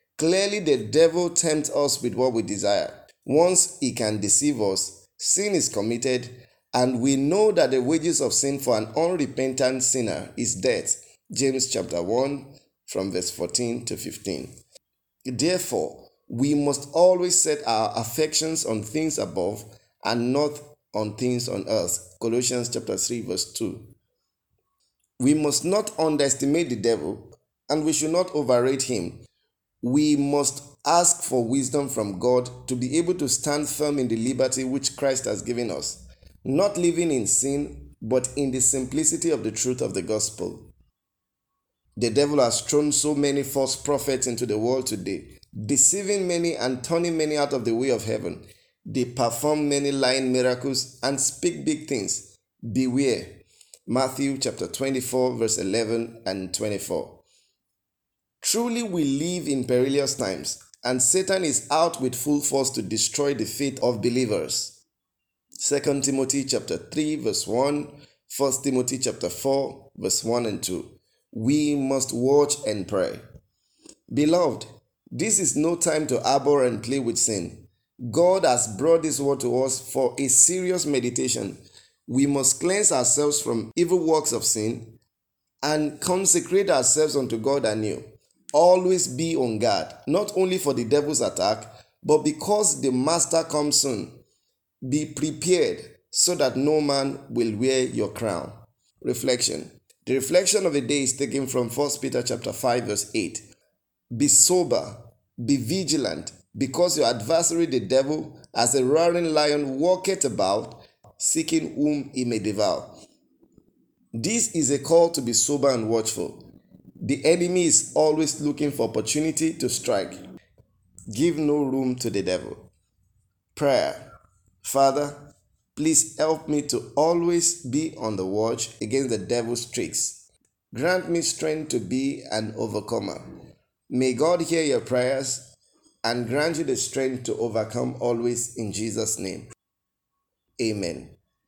Clearly, the devil tempts us with what we desire. Once he can deceive us, sin is committed, and we know that the wages of sin for an unrepentant sinner is death. James chapter 1 from verse 14 to 15. Therefore, we must always set our affections on things above and not on things on earth. Colossians chapter 3 verse 2. We must not underestimate the devil and we should not overrate him. We must ask for wisdom from God to be able to stand firm in the liberty which Christ has given us, not living in sin, but in the simplicity of the truth of the gospel. The devil has thrown so many false prophets into the world today, deceiving many and turning many out of the way of heaven. They perform many lying miracles and speak big things. Beware. Matthew chapter 24, verse 11 and 24. Truly, we live in perilous times, and Satan is out with full force to destroy the faith of believers. 2 Timothy chapter 3, verse 1, 1 Timothy chapter 4, verse 1 and 2 we must watch and pray. Beloved, this is no time to abhor and play with sin. God has brought this word to us for a serious meditation. We must cleanse ourselves from evil works of sin and consecrate ourselves unto God anew. Always be on guard, not only for the devil's attack, but because the master comes soon. Be prepared so that no man will wear your crown. Reflection the reflection of the day is taken from 1 Peter chapter 5 verse 8. Be sober, be vigilant, because your adversary the devil, as a roaring lion, walketh about, seeking whom he may devour. This is a call to be sober and watchful. The enemy is always looking for opportunity to strike. Give no room to the devil. Prayer. Father, Please help me to always be on the watch against the devil's tricks. Grant me strength to be an overcomer. May God hear your prayers and grant you the strength to overcome always in Jesus' name. Amen.